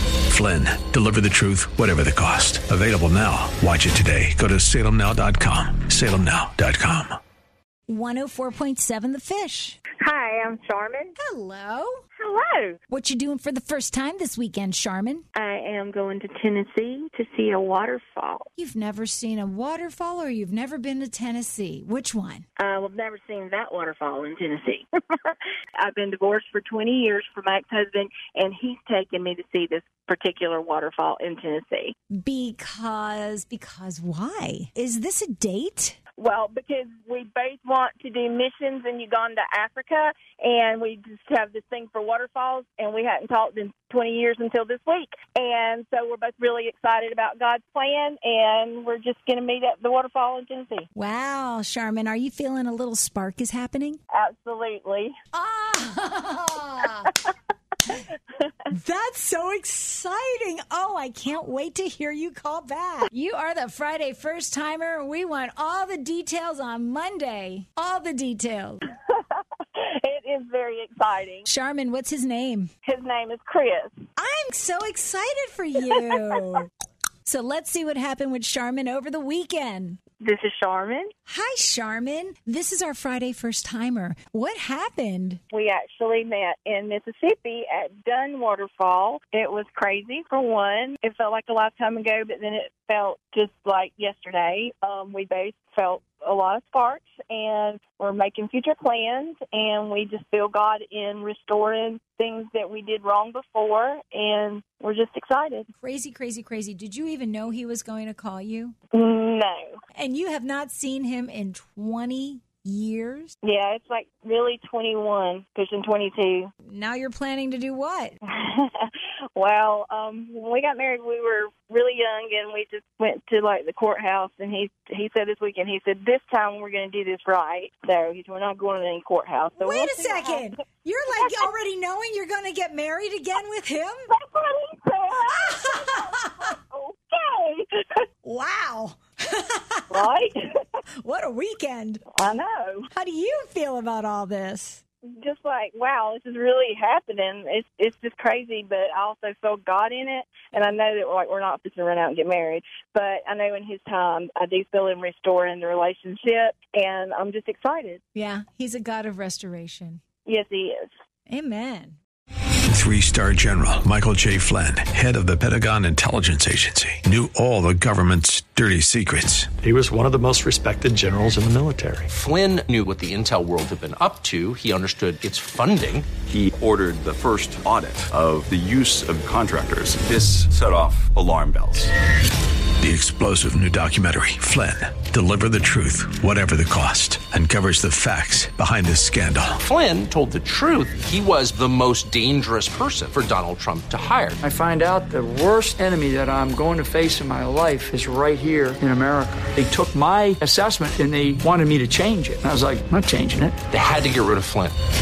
Flynn, Deliver the Truth, Whatever the Cost. Available now. Watch it today. Go to salemnow.com. Salemnow.com. 104.7 The Fish. Hi, I'm Charmin. Hello. Hello. What you doing for the first time this weekend, Charmin? I am going to Tennessee to see a waterfall. You've never seen a waterfall or you've never been to Tennessee. Which one? Uh, we've never seen that waterfall in Tennessee. I've been divorced for 20 years from my ex-husband, and he's taken me to see this particular waterfall in Tennessee. Because, because why? Is this a date? Well, because we both want to do missions in Uganda, Africa, and we just have this thing for waterfalls, and we hadn't talked in 20 years until this week. And so we're both really excited about God's plan, and we're just going to meet at the waterfall in Tennessee. Wow, Charmin, are you feeling a little spark is happening? Absolutely. Ah! That's so exciting. Oh, I can't wait to hear you call back. You are the Friday first timer. We want all the details on Monday. All the details. it is very exciting. Charmin, what's his name? His name is Chris. I'm so excited for you. so let's see what happened with Charmin over the weekend. This is Charmin. Hi, Charmin. This is our Friday first timer. What happened? We actually met in Mississippi at Dunn Waterfall. It was crazy, for one. It felt like a lifetime ago, but then it felt just like yesterday. Um, we both felt a lot of sparks and we're making future plans and we just feel God in restoring things that we did wrong before and we're just excited. Crazy, crazy, crazy. Did you even know he was going to call you? No. And you have not seen him in 20 years? Yeah, it's like really 21, pushing 22. Now you're planning to do what? well, um, when we got married, we were really young, and we just went to like the courthouse. And he he said this weekend, he said this time we're going to do this right. So he said we're not going to any courthouse. So Wait we'll a see what second. happens. You're like already knowing you're going to get married again with him? That's what he said. okay. Wow. right? What a weekend. I know. How do you feel about all this? Just like wow, this is really happening. It's it's just crazy, but I also feel God in it, and I know that like we're not just to run out and get married, but I know in His time, I do feel Him restoring the relationship, and I'm just excited. Yeah, he's a God of restoration. Yes, He is. Amen. Three star general Michael J. Flynn, head of the Pentagon Intelligence Agency, knew all the government's dirty secrets. He was one of the most respected generals in the military. Flynn knew what the intel world had been up to. He understood its funding. He ordered the first audit of the use of contractors. This set off alarm bells. The explosive new documentary, Flynn, Deliver the Truth, Whatever the Cost, and covers the facts behind this scandal. Flynn told the truth. He was the most dangerous person for Donald Trump to hire. I find out the worst enemy that I'm going to face in my life is right here in America. They took my assessment and they wanted me to change it. And I was like, I'm not changing it. They had to get rid of Flynn.